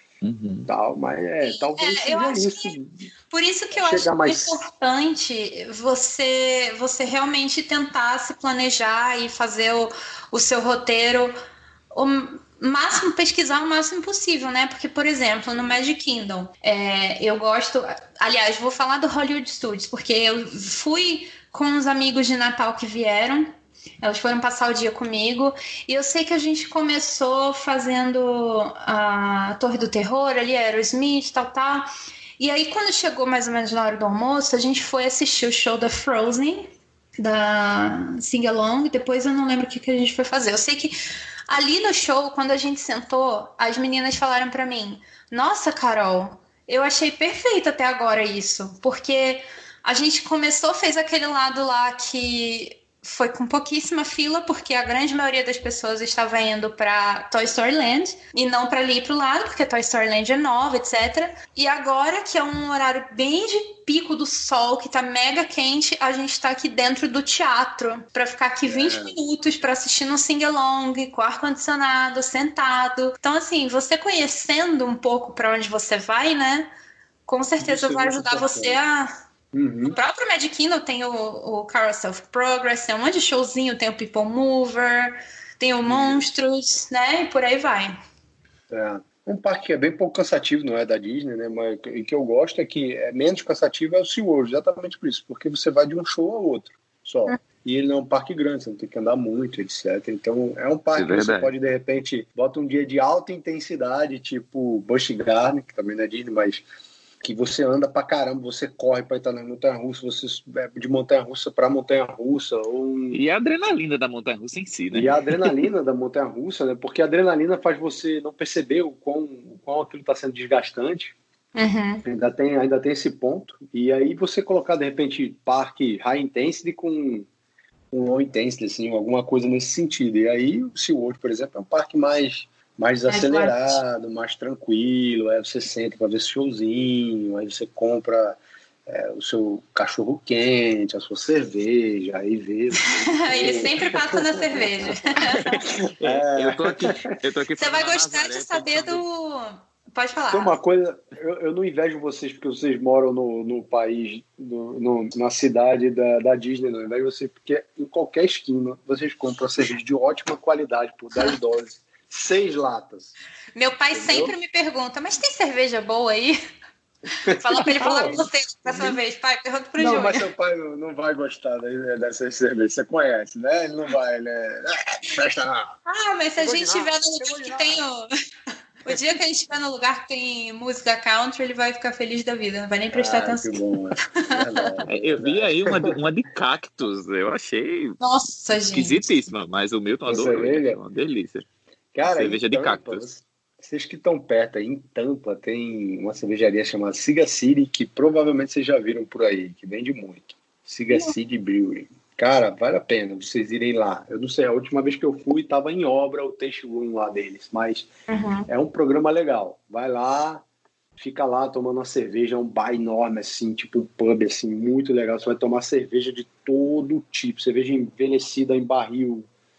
Uhum. Tal, mas é, talvez é, eu seja isso. Que, por isso que eu acho mais... importante você você realmente tentar se planejar e fazer o, o seu roteiro o máximo pesquisar o máximo possível, né? Porque, por exemplo, no Magic Kingdom, é, eu gosto. Aliás, vou falar do Hollywood Studios, porque eu fui com os amigos de Natal que vieram. Elas foram passar o dia comigo e eu sei que a gente começou fazendo a Torre do Terror ali, Aerosmith, tal, tal. E aí, quando chegou mais ou menos na hora do almoço, a gente foi assistir o show da Frozen, da Sing Along. Depois eu não lembro o que, que a gente foi fazer. Eu sei que Ali no show, quando a gente sentou, as meninas falaram para mim: Nossa, Carol, eu achei perfeito até agora isso, porque a gente começou, fez aquele lado lá que foi com pouquíssima fila, porque a grande maioria das pessoas estava indo para Toy Story Land e não para ali para o lado, porque Toy Story Land é nova, etc. E agora, que é um horário bem de pico do sol, que tá mega quente, a gente tá aqui dentro do teatro para ficar aqui 20 é. minutos para assistir no sing-along, com ar-condicionado, sentado. Então, assim, você conhecendo um pouco para onde você vai, né? Com certeza vai ajudar você a Uhum. O próprio Magic Kingdom tem o, o Carousel of Progress, tem um monte de showzinho, tem o People Mover, tem o Monstros, né? E por aí vai. É. Um parque que é bem pouco cansativo, não é da Disney, né? Mas o que eu gosto é que é menos cansativo é o SeaWorld, exatamente por isso, porque você vai de um show a outro só. Uhum. E ele não é um parque grande, você não tem que andar muito, etc. Então é um parque é que você pode, de repente, bota um dia de alta intensidade, tipo Busch Garden, que também não é Disney, mas que você anda pra caramba, você corre para entrar na montanha russa, você é de montanha russa para montanha russa. Ou... E a adrenalina da montanha russa em si, né? E a adrenalina da montanha russa, né? Porque a adrenalina faz você não perceber o quão, o quão aquilo está sendo desgastante. Uhum. Ainda, tem, ainda tem esse ponto. E aí você colocar, de repente, parque high intensity com um low intensity, assim, alguma coisa nesse sentido. E aí o SeaWorld, por exemplo, é um parque mais mais acelerado, mais tranquilo. Aí você senta para ver esse showzinho, aí você compra é, o seu cachorro quente, a sua cerveja, aí vê. Ele sempre passa na cerveja. É, eu tô aqui, eu tô aqui Você vai gostar de saber do Pode falar. Tem uma coisa, eu, eu não invejo vocês porque vocês moram no, no país, no, no, na cidade da, da Disney, não. Eu invejo vocês porque em qualquer esquina vocês compram cerveja de ótima qualidade por 10 dólares, seis latas. Meu pai Entendeu? sempre me pergunta, mas tem cerveja boa aí? Fala pra ele falar com você dessa vez, pai. Pergunta pro Não, Júnior. mas seu pai não, não vai gostar dessas cervejas. Você conhece, né? Ele não vai, ele é. Festa não. Ah, mas se a gente estiver no lugar que tem o. O dia que a gente estiver no lugar que tem música country, ele vai ficar feliz da vida, não vai nem prestar ah, atenção. Que bom, é eu vi aí uma de, uma de cactos, eu achei. Nossa, gente. Esquisitíssima, mas o Milton adorou. É uma delícia. Cara, cerveja de cactos. Vocês que estão perto aí, em Tampa, tem uma cervejaria chamada Siga City, que provavelmente vocês já viram por aí, que vende muito. Siga City Brewery. Cara, vale a pena vocês irem lá. Eu não sei, a última vez que eu fui estava em obra o taste room lá deles, mas uhum. é um programa legal. Vai lá, fica lá tomando uma cerveja, é um bar enorme assim, tipo um pub assim, muito legal. Você vai tomar cerveja de todo tipo, cerveja envelhecida em barril